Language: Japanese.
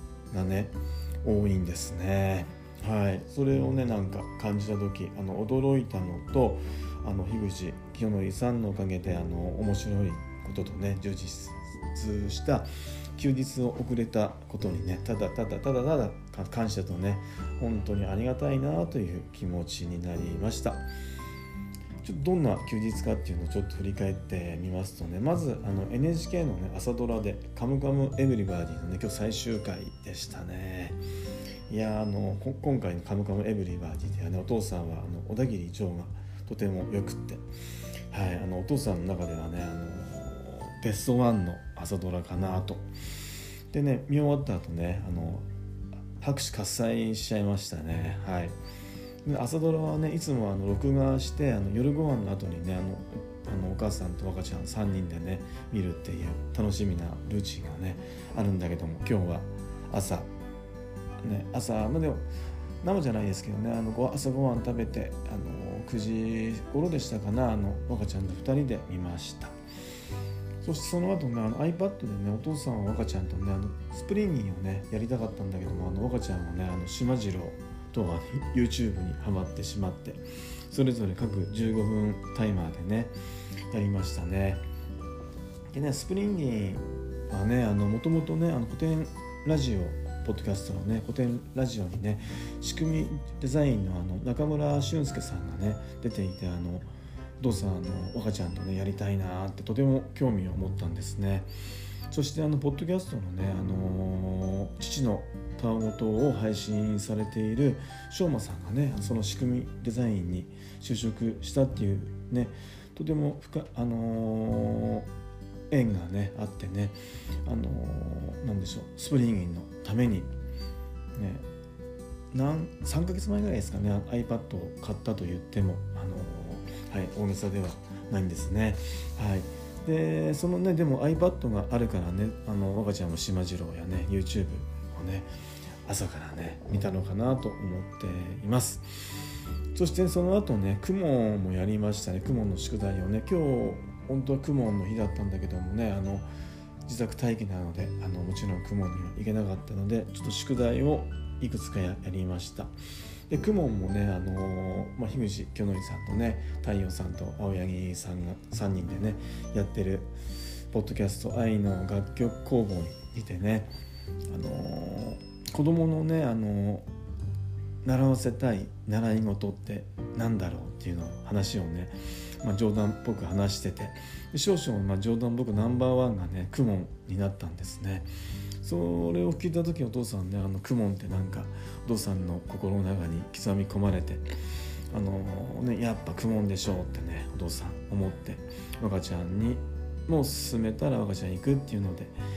がね多いんですね。はい、それをねなんか感じた時あの驚いたのとあの樋口清則さんのおかげであの面白いこととね充実した休日を送れたことにねただただただただ感謝とね本当にありがたいなという気持ちになりました。ちょっとどんな休日かっていうのをちょっと振り返ってみますとねまずあの NHK の、ね、朝ドラで「カムカムエヴリバディ」のね今日最終回でしたね。いやあの今回の「カムカムエヴリバディ」ではねお父さんはあの小田切城がとてもよくって、はい、あのお父さんの中ではねあのベストワンの朝ドラかなと。でね見終わった後ねあの拍手喝采しちゃいましたね。はい。朝ドラはねいつもあの録画してあの夜ご飯の後にねあのあのお母さんと若ちゃん3人でね見るっていう楽しみなルーチンがねあるんだけども今日は朝。ね朝まで生じゃないですけどねあのご朝ごはん食べてあの9時頃でしたかなあの若ちゃんと2人で見ました。そしてその後ねあの iPad でねお父さんは若ちゃんとねあのスプリンギーをねやりたかったんだけどもあの若ちゃんはねあの島次郎とは YouTube にはまってしまってそれぞれ各15分タイマーでねやりましたね。でねスプリンギーはねもともとねあの古典ラジオポッドキャストのね古典ラジオにね仕組みデザインのあの中村俊介さんがね出ていてあのお父さんの若ちゃんとねやりたいなってとても興味を持ったんですね。そしてあのポッドキャストのね、あのー、父のたわごとを配信されているしょうまさんがねその仕組みデザインに就職したっていうねとても深あのー、縁がねあってねあのー、なんでしょうスプリンギンのためにねなん3ヶ月前ぐらいですかね iPad を買ったと言ってもあのはい大げさではないんですね。はいでそのねでも iPad があるからねあの若ちゃんも島次郎やね YouTube をね朝からね見たのかなと思っています。そしてその後ね雲もやりましたね雲の宿題をね今日本当は雲の日だったんだけどもねあの自宅待機なのであのもちろん雲には行けなかったのでちょっと宿題をいくつかやりました。でクモンもね、あのまあ、樋口清則さんとね太陽さんと青柳さんが3人でねやってるポッドキャスト「愛の楽曲工房」にてね、あの子供のね、あの習わせたい習い事って何だろうっていうの話をね、まあ、冗談っぽく話してて少々まあ冗談っぽくナンバーワンがねクモンになったんですね。それを聞いた時お父さんねあのクモンってなんかお父さんの心の中に刻み込まれてあのねやっぱクモンでしょうってねお父さん思って若ちゃんにもう勧めたら若ちゃん行くっていうので